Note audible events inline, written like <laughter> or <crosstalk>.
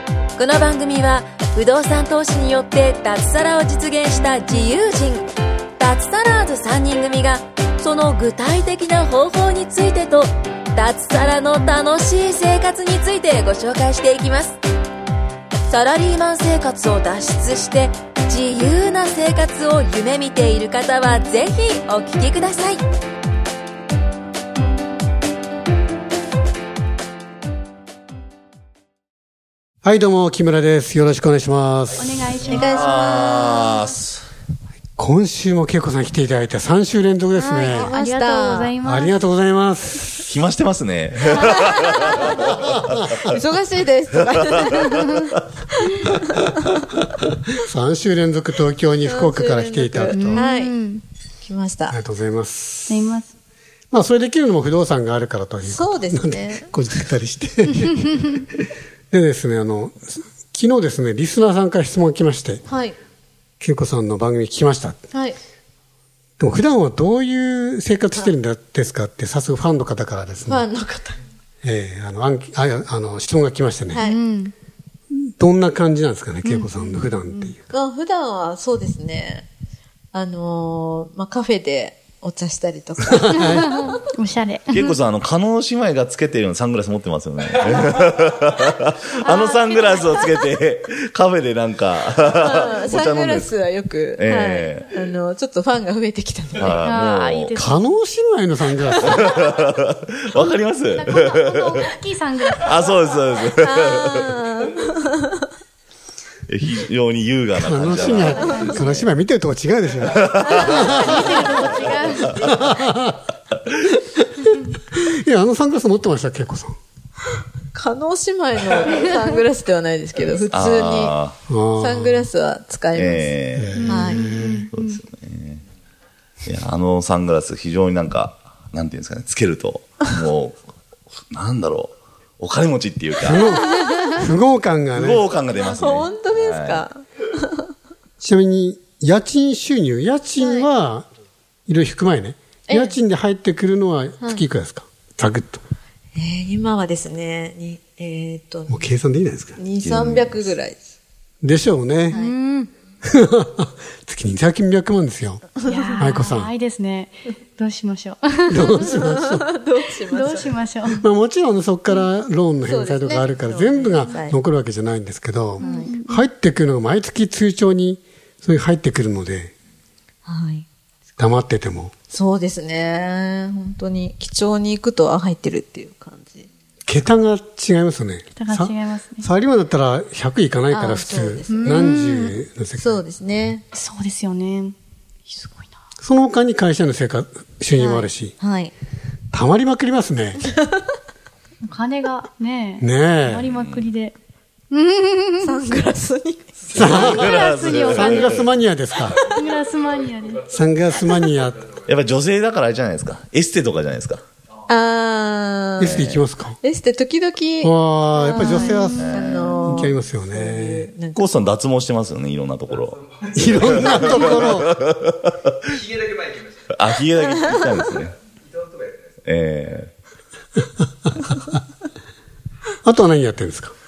この番組は不動産投資によって脱サラを実現した自由人脱サラーズ3人組がその具体的な方法についてと脱サラの楽しい生活についてご紹介していきますサラリーマン生活を脱出して自由な生活を夢見ている方はぜひお聞きくださいはい、どうも、木村です。よろしくお願いします。お願いしおま願いしす。ます。今週も恵子さん来ていただいて3週連続ですね。ありがとうございあまりがとうございます。暇してますね。忙しいです。 <laughs> 3週連続東京に福岡から来ていただくと。あはい。来ましたり。がとうございます。います。まあ、それできるのも不動産があるからというそうですねなんこじつけたりして。 <laughs> でですね、あの、昨日ですね、リスナーさんから質問が来まして、はい。恵子さんの番組聞きました。はい。でも普段はどういう生活してるんですかって、早速ファンの方からですフね、ァンの方。ええあの、アンケああの質問が来ましてね。はい。どんな感じなんですかね、恵子さんの普段っていう。が普段はそうですね。あのーまあ、カフェでお茶したりとか。おしゃれ。結構さん、あの、加納姉妹がつけてるようなサングラス持ってます <laughs> よね。あのサングラスをつけて、カフェでなんか、おサ茶ング飲んでラる。スはよく、えはい。あの、ちょっとファンが増えてきたので。あああ、ーもいいです加納姉妹のサングラ <laughs> ス。う、わかりますこんなこんな大きいサングラス。あ、そうです、そうです。非常に優雅な加納姉感じだな。 <laughs> 妹、加納姉妹見てるとこ違うでしょ。いや、あのサングラス持ってました、恵子さん。あ加納姉妹のサングラスではないですけど、普通にあーサングラスは使ーいええます。はい。そうですよね。いや、あのサングラス、非常になんか、なんていうんですかね、つけると、もう、なんだろう、お金持ちって <laughs> いうか、 <laughs> 不合感が不ね。合感が出ますね。本当ですはかちなみに、家賃収入、家賃は、いろいろ引く前ね。家賃で入ってくるのは月いくらですかざくっと。えー今はですね、にえーっと、もう計算でいいじゃないですか。 2、300ぐらい。でしょう <laughs> ね。月に300万ですよ。愛子さん。いですね。どうしましょう。どうしましょう。どうし <laughs> まどすうしましょう。まあ、もちろんねそこからローンの返済とかあるから、そうですね全部が残るわけじゃないんですけど、入ってくるのが毎月通帳にそういう入ってくるのではい。黙っててもそうですね。本当に、基調に行くと、あ、入ってるっていう感じ。桁が違いますよね桁が違いますねさサラリーマンだったら100いかないからあ普そうで通、すね何十の世界そうですね。そうですよね。すごいな。その他に会社の生活収入もあるし、はい。たまりまくりますねお金がね、ねありえまくりで。サングラスに。サングラスやっサングラスマニアですかサングラスマニアで。サングラスマニアぱり女性だからあれじゃないですか。エステとかじゃないですか。あエー。ステ行きますかエステ、時々、わあやっぱり女性は人の気ありますよねなんか、コースさん脱毛してますよね、いろんなところ。いろんなところ <laughs> あ、ひげだけ切ったんですね。えあとは何やってるんですか